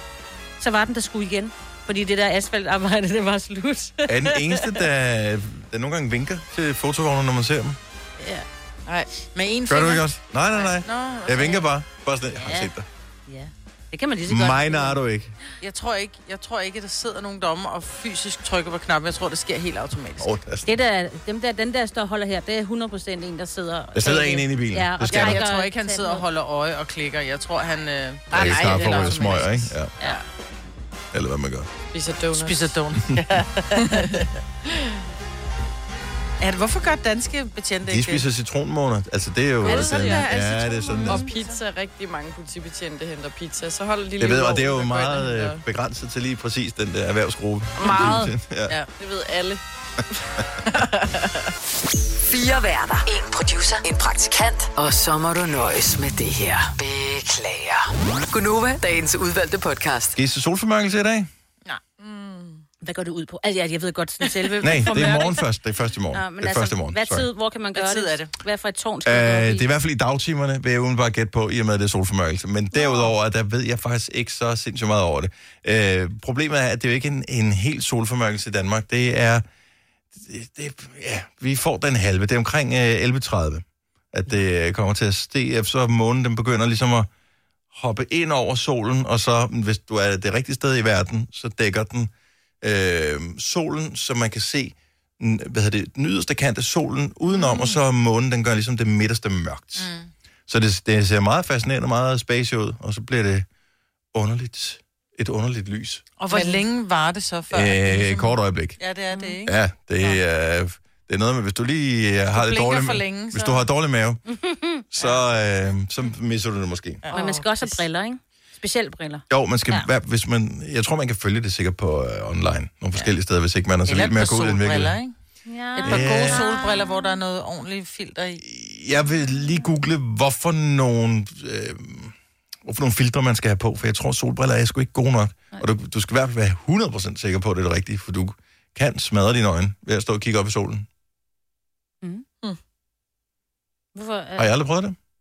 så var den der skulle igen. Fordi det der asfaltarbejde, det var slut. Er den eneste, der, der nogle gange vinker til fotovognene, når man ser dem? Nej, Med en Gør finger. du ikke også? Nej, nej, nej. Nå, okay. Jeg vinker bare. Bare sådan, jeg har Ja. set dig. ja, det kan man lige så godt. Mine er du ikke. Jeg tror ikke, jeg tror ikke, at der sidder nogen dommer og fysisk trykker på knappen. Jeg tror, det sker helt automatisk. Åh, der, er- Det der, dem der, den der står og holder her, det er 100% en, der sidder... der sidder en inde i bilen. Ja, Det og skal Ja, der. jeg Trykker tror ikke, han tanden sidder og ud. holder øje og klikker. Jeg tror, han øh, Jeg er nej, snart det for er ryger smøger, ikke? Ja. Ja. Eller hvad man gør. spiser donuts. spiser donuts. ja. Hvorfor gør danske betjente De ikke det? spiser citronmåner. Altså, det er jo... Er det sådan, den- der er Ja, det er sådan, der. Og pizza. Rigtig mange politibetjente henter pizza. Så holder de lige Jeg ved, lov, og det er jo der går ind og meget øh, henter. begrænset til lige præcis den der erhvervsgruppe. Meget. ja. Ja. Det ved alle. Fire værter. En producer. En praktikant. Og så må du nøjes med det her. Beklager. Gunova, dagens udvalgte podcast. Skal I se solformørkelse i dag? Hvad går det ud på? Altså, jeg, jeg ved godt sådan selve... Nej, det er formørkelsen. morgen først. Det er første morgen. Nå, Ja, men det er altså, første morgen. Hvad sorry. tid, hvor kan man gøre Hvad tid det? er det? Hvad for et tårn skal man Øh, gå det er i hvert fald i dagtimerne, vil jeg uden bare gætte på, i og med at det er solformørkelse. Men derudover, der ved jeg faktisk ikke så sindssygt meget over det. Øh, problemet er, at det er jo ikke en, en helt solformørkelse i Danmark. Det er... Det, det, ja, vi får den halve. Det er omkring øh, 11.30, at det øh, kommer til at stige. Så månen den begynder ligesom at hoppe ind over solen, og så, hvis du er det rigtige sted i verden, så dækker den øh, solen, så man kan se n- hvad hedder det, den yderste kant af solen udenom, mm. og så månen, den gør ligesom det midterste mørkt. Mm. Så det, det ser meget fascinerende, meget space ud, og så bliver det underligt, et underligt lys. Og hvor Men- længe var det så før? at det Øh, ligesom- kort øjeblik. Ja, det er det, ikke? Ja, det er, det er noget med, hvis du lige øh, har det blinker dårligt, for længe, hvis så- Mm. du har dårlig mave, så, øh, så misser du det måske. i? Men man skal også have briller, ikke? Specielt briller. Jo, man skal, Ja. ja. hvis man, jeg tror, man kan følge det sikkert på øh, online, nogle forskellige steder, hvis ikke man er så Eller vild et med par at gå ud i den solbriller, virkelighed. ikke? Ja. Et par gode Ja. solbriller, hvor der er noget ordentligt filter i. Jeg vil lige google, hvorfor nogle, øh, hvorfor nogle filtre man skal have på, for jeg tror, solbriller er sgu ikke gode nok. Og du, du skal i hvert fald være 100% sikker på, at det er det rigtige, for du kan smadre dine øjne ved at stå og kigge op i solen. Hmm. Hvorfor? Har Øh, jeg aldrig prøvet det?